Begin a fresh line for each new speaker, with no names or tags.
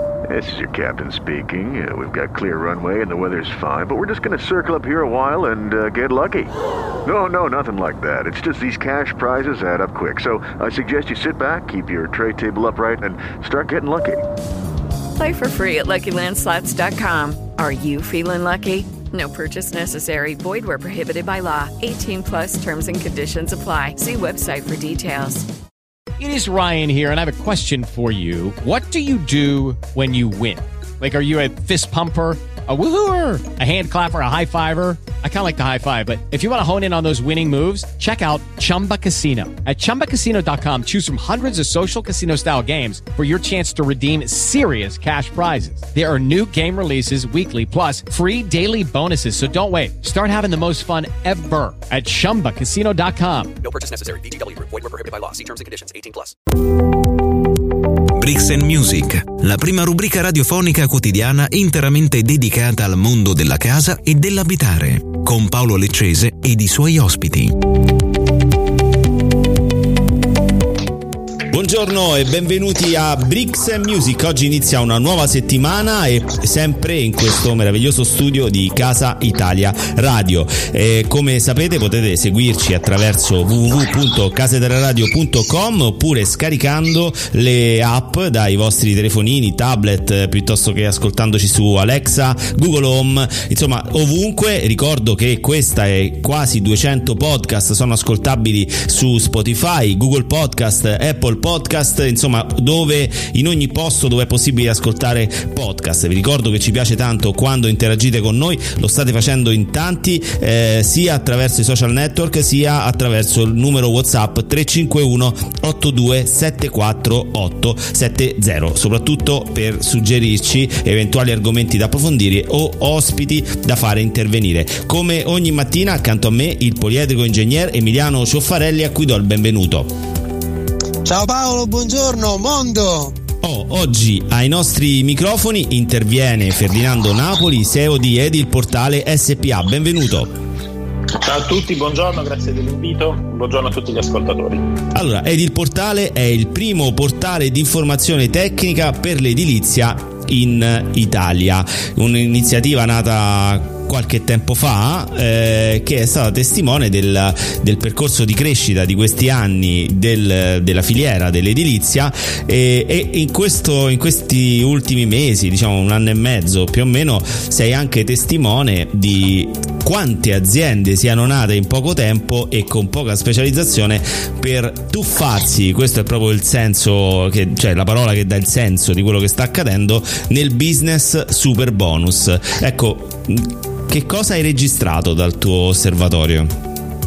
This is your captain speaking. Uh, we've got clear runway and the weather's fine, but we're just going to circle up here a while and uh, get lucky. No, no, nothing like that. It's just these cash prizes add up quick. So I suggest you sit back, keep your tray table upright, and start getting lucky.
Play for free at LuckyLandSlots.com. Are you feeling lucky? No purchase necessary. Void where prohibited by law. 18 plus terms and conditions apply. See website for details.
It is Ryan here, and I have a question for you. What do you do when you win? Like, are you a fist pumper? A woohooer, a hand clapper, a high fiver. I kind of like the high five, but if you want to hone in on those winning moves, check out Chumba Casino. At ChumbaCasino.com, choose from hundreds of social casino style games for your chance to redeem serious cash prizes. There are new game releases weekly, plus free daily bonuses. So don't wait. Start having the most fun ever at ChumbaCasino.com.
No purchase necessary. VGW. Void were prohibited by law. See terms and conditions. 18 plus.
Bricks and Music, la prima rubrica radiofonica quotidiana interamente dedicata al mondo della casa e dell'abitare, con Paolo Leccese ed i suoi ospiti.
Buongiorno e benvenuti a Bricks Music. Oggi inizia una nuova settimana e sempre in questo meraviglioso studio di Casa Italia Radio. E come sapete potete seguirci attraverso www.caseteradio.com oppure scaricando le app dai vostri telefonini, tablet, piuttosto che ascoltandoci su Alexa, Google Home, insomma ovunque. Ricordo che questa e quasi 200 podcast sono ascoltabili su Spotify, Google Podcast, Apple Podcast podcast, insomma, dove in ogni posto dove è possibile ascoltare podcast. Vi ricordo che ci piace tanto quando interagite con noi, lo state facendo in tanti, eh, sia attraverso i social network sia attraverso il numero WhatsApp 351 82 748 70, soprattutto per suggerirci eventuali argomenti da approfondire o ospiti da fare intervenire. Come ogni mattina accanto a me il poliedrico ingegner Emiliano Cioffarelli a cui do il benvenuto.
Ciao Paolo, buongiorno mondo!
Oh, oggi ai nostri microfoni interviene Ferdinando Napoli, CEO di Edil Portale SPA. Benvenuto.
Ciao a tutti, buongiorno, grazie dell'invito, buongiorno a tutti gli ascoltatori.
Allora, Edil Portale è il primo portale di informazione tecnica per l'edilizia in Italia, un'iniziativa nata qualche tempo fa eh, che è stata testimone del, del, percorso di crescita di questi anni del, della filiera dell'edilizia e, e in, questo, in, questi ultimi mesi, diciamo un anno e mezzo più o meno, sei anche testimone di quante aziende siano nate in poco tempo e con poca specializzazione per tuffarsi, questo è proprio il senso, che, cioè la parola che dà il senso di quello che sta accadendo nel business super bonus. Ecco, che cosa hai registrato dal tuo osservatorio?